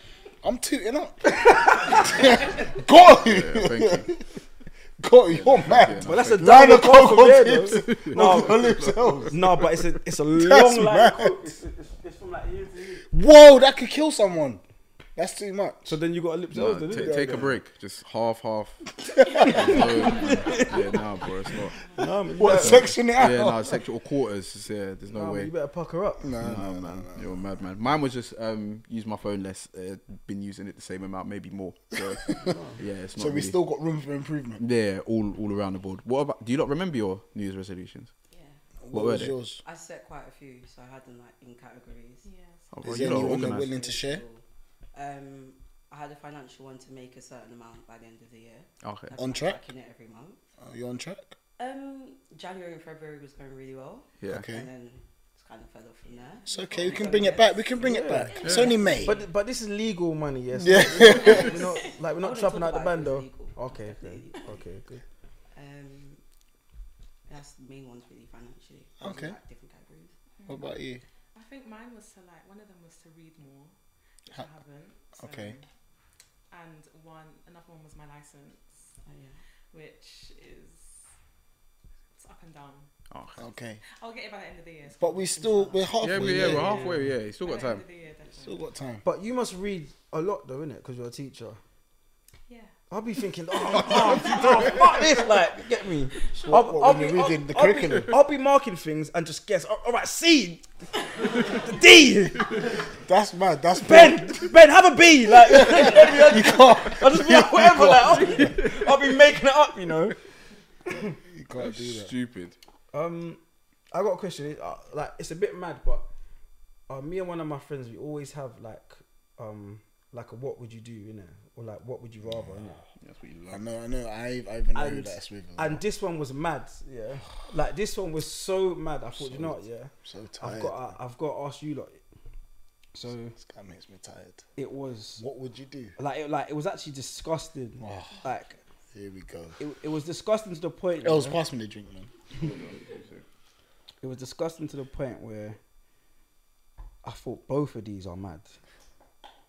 I'm tooting up. Got you. Yeah, thank you. Got you. You're mad. Well, that's a Line line of of coke coke or from there, though. No, No, no, but it's a it's a long That's line. mad. Of coke. It's, it's, it's from like years to years. Whoa, that could kill someone. That's too much. So then you got a lips No, L's, didn't ta- you? take a break. Just half, half. no, yeah, nah, bro, it's not. No, man, you What, better, section it out? Yeah, nah, sexual quarters. it's, Yeah, there's no no, man, way. you better pucker up. No, Nah, no, no, Oh, man, you're a madman. Mine was just um, use my phone less. Uh, been using it the same amount, maybe more. So yeah, it's not. So we really- still got room for improvement. Yeah, all all around the board. What about? Do you not remember your New Year's resolutions? Yeah. What, were was they? yours? I set quite a few, so I had them like in categories. Yes. Oh, bro, Is you're there not anyone that organised. willing to share? Um, I had a financial one to make a certain amount by the end of the year. Okay. I've On been track? Tracking it every month. Are you Oh, on track? Um, January and February was going really well. Yeah. Okay. And then it's kind of fell off from there. It's okay. We can bring it back. We can bring it back. It's only May. But but this is legal money, yes. Yeah. we're not like we're I not wouldn't trapping out talk the about it, band it's though. legal. Okay, okay, Definitely legal. okay, good. Um, that's the main ones really financially. Those are, Okay. like, different categories. what about you? I think mine was to like one of them was to read more, which Ha- I haven't. okay. And one another one was my license, Oh yeah. which is it's up and down. Okay. Okay. I'll get it by the end of the year. so But we it's still not- we're by halfway. Yeah, we, yeah, there. we're halfway. Yeah, you still got the end time. of the year, definitely. Still got time. But you must read a lot though, innit? Because you're a teacher. yeah. I'll be thinking, oh, oh, oh, fuck this, like, you get me. I'll, What, when you're reading the I'll be- curriculum? I'll be, marking things and just guess. All all right, C, the D, That's mad. That's bad. Ben, Ben, have a B. Like, You can't. I'll just be like, whatever. Like, I'll be, I'll be making it up, you know. You can't do that. Stupid. Um, I got a question. It- Uh, like, it's a bit mad, but uh, me and one of my friends, we always have like, um, like a what would you do, you know, or like what would you rather, innit? That's what you I love. know. I know. I I even know who And- that's with. And this one was mad, yeah. Like this one was so mad. I thought, you know what, yeah. so tired. I've got, I, I've got to ask you lot. So This guy makes me tired. it was What would you do? like, it, like it was actually disgusting. Oh. Like Here we go. it, it was disgusting to the point. Ells, where- pass me the drink, man. it was disgusting to the point where I thought both of these are mad.